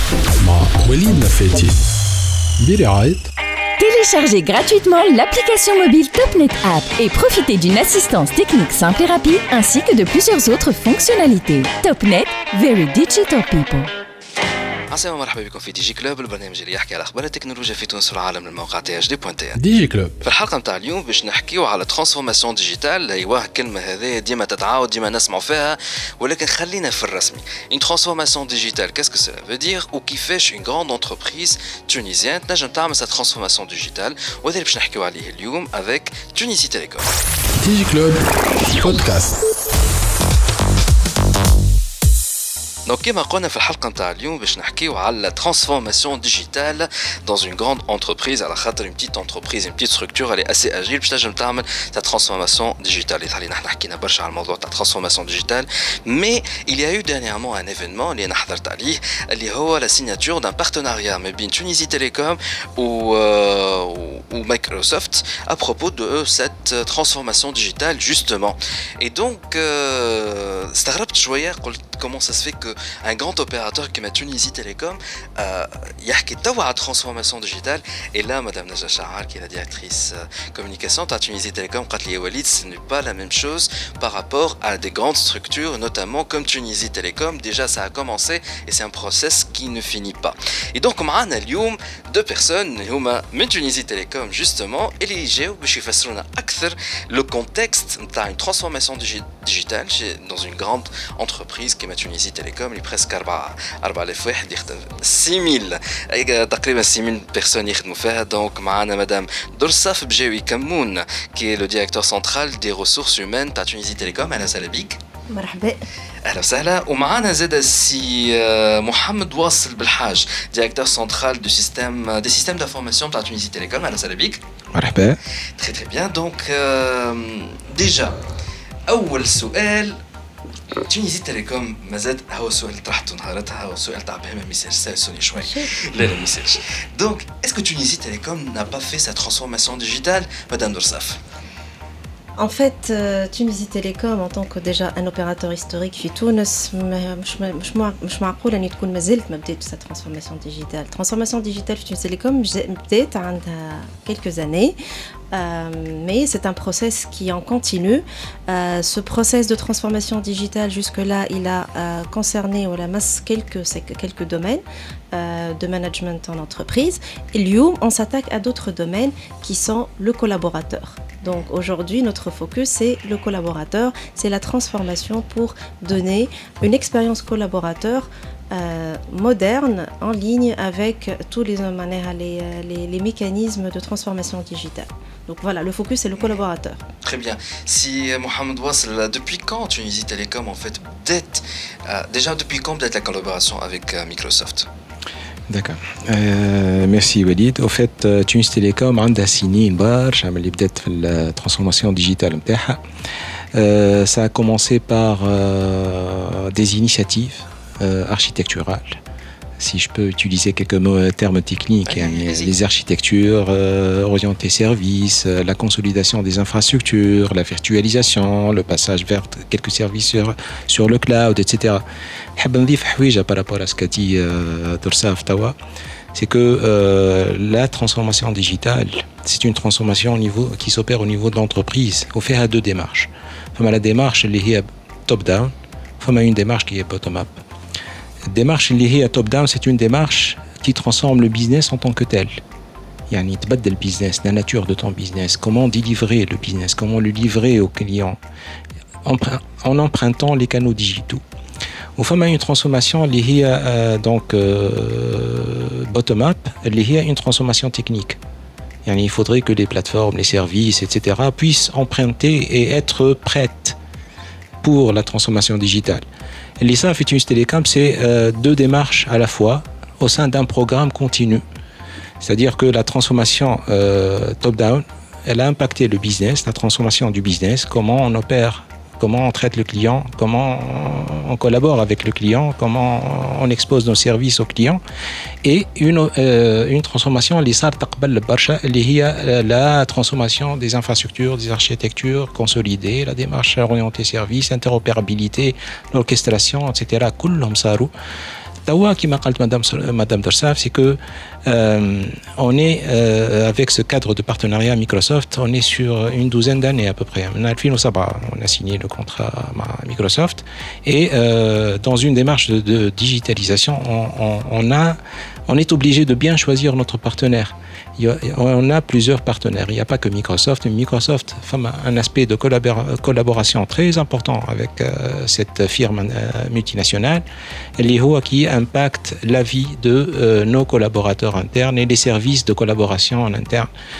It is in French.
Téléchargez gratuitement l'application mobile TopNet App et profitez d'une assistance technique simple et rapide ainsi que de plusieurs autres fonctionnalités. TopNet, Very Digital People. عسلامة مرحبا بكم في دي جي كلوب البرنامج اللي يحكي على أخبار التكنولوجيا في تونس والعالم الموقع تي اش دي بوان تي دي جي كلوب. في الحلقة نتاع اليوم باش نحكيو على ترانسفورماسيون ديجيتال أيوه الكلمة هذه ديما تتعاود ديما نسمعوا فيها ولكن خلينا في الرسمي transformation digitale qu'est-ce que cela veut dire وكيفاش une grande entreprise tunisienne? تنجم تعمل sa transformation digitale. وهذا اللي باش نحكيو عليه اليوم avec Tunisie Telecom دي جي كلوب. بودكاست Donc, comme on a fait dans la transformation digitale dans une grande entreprise. À la une petite entreprise, une petite structure, elle est assez agile. Puis là, je la transformation digitale. Et allez, on a le de la transformation digitale. Mais il y a eu dernièrement un événement, il y a la signature d'un partenariat entre Tunisie Telecom ou, euh, ou Microsoft à propos de cette transformation digitale, justement. Et donc, ça un peu comment ça se fait que un grand opérateur qui la Tunisie Télécom, il y a à transformation digitale. Et là, Madame Najat Charal, qui est la directrice euh, communication de Tunisie Télécom, ce n'est pas la même chose par rapport à des grandes structures, notamment comme Tunisie Télécom. Déjà, ça a commencé et c'est un process qui ne finit pas. Et donc, on a un deux personnes, من Tunisie Télécom justement, et les جاو باش يفسرونا le contexte de une transformation digitale dans une grande entreprise qui est Tunisie Télécom il y a presque 4 4001 à peu près 6000 personnes y sont donc mes amis madame drissaf Bjewi kamoun qui est le directeur central des ressources humaines de tunisie Télécom. À la salle big bonjour alors salut mohamed wasil belhaj directeur central des systèmes d'information de tunisie Télécom. À la salle big très très bien. Donc euh, déjà premier تجيني زيد تيليكوم مازال هو السؤال اللي طرحته نهارتها هو السؤال تاع بهما ما يسالش شوي. n'a pas fait sa transformation digitale مدام درساف En fait, euh, Tunisie Télécom, en tant que déjà un opérateur historique, fit Tunis, je m'apprends l'année de Mazil, ma de sa transformation digitale. Transformation digitale, Tunisie Télécom, j'ai peut-être hein, quelques années, euh, mais c'est un process qui en continue. Euh, ce process de transformation digitale, jusque-là, il a euh, concerné ou la masse quelques, quelques domaines de management en entreprise. Et Lyoum, on s'attaque à d'autres domaines qui sont le collaborateur. Donc aujourd'hui, notre focus, c'est le collaborateur, c'est la transformation pour donner une expérience collaborateur euh, moderne en ligne avec tous les, les, euh, les, les, mécanismes de transformation digitale. Donc voilà, le focus est le collaborateur. Très bien. Si euh, Mohamed Wassel, depuis quand Tunisie Télécom en fait euh, déjà depuis quand date la collaboration avec Microsoft? D'accord. Merci Walid. Au fait, Tunis Telecom a signé une barge peut la transformation digitale. Ça a commencé par des initiatives euh, architecturale si je peux utiliser quelques euh, termes techniques, hein, les architectures euh, orientées services, la consolidation des infrastructures, la virtualisation, le passage vers quelques services sur, le cloud, etc. Par rapport à ce qu'a dit c'est que la transformation digitale, c'est une transformation qui s'opère au niveau de l'entreprise. On fait à deux démarches. Enfin, la démarche, elle est top-down. Enfin, une démarche qui est bottom-up. الديمارش اللي هي توب داون سي اون ديمارش qui transforme le business en tant que tel. Il y a un Yani, le business, la nature de ton business, comment délivrer le business, comment le livrer aux clients, en empruntant les canaux digitaux. Au fond, une transformation liée euh, à, donc euh, bottom-up, liée à une transformation technique. Il faudrait que les plateformes, les services, etc., puissent emprunter et être prêtes pour la transformation digitale. Et ça, fait une télécom, c'est euh, deux démarches à la fois au sein d'un programme continu. C'est-à-dire que la transformation euh, top-down, elle a impacté le business, la transformation du business, comment on opère, comment on traite le client, comment on collabore avec le client, comment on expose nos services aux clients. Et une, euh, une transformation, euh, la transformation des infrastructures, des architectures consolidées, la démarche orientée service, interopérabilité, l'orchestration, etc. Tawa qui m'a Madame euh, Madame c'est que euh, on est euh, avec ce cadre de partenariat Microsoft, on est sur une douzaine d'années à peu près. On a signé le contrat à Microsoft et dans une démarche de, digitalisation, on a on est obligé de bien choisir notre partenaire on a plusieurs partenaires. Il n'y a pas que Microsoft. Microsoft a un aspect de collaboration très important avec euh, cette firme euh, multinationale qui impacte la vie de euh, nos collaborateurs internes et les services de collaboration en interne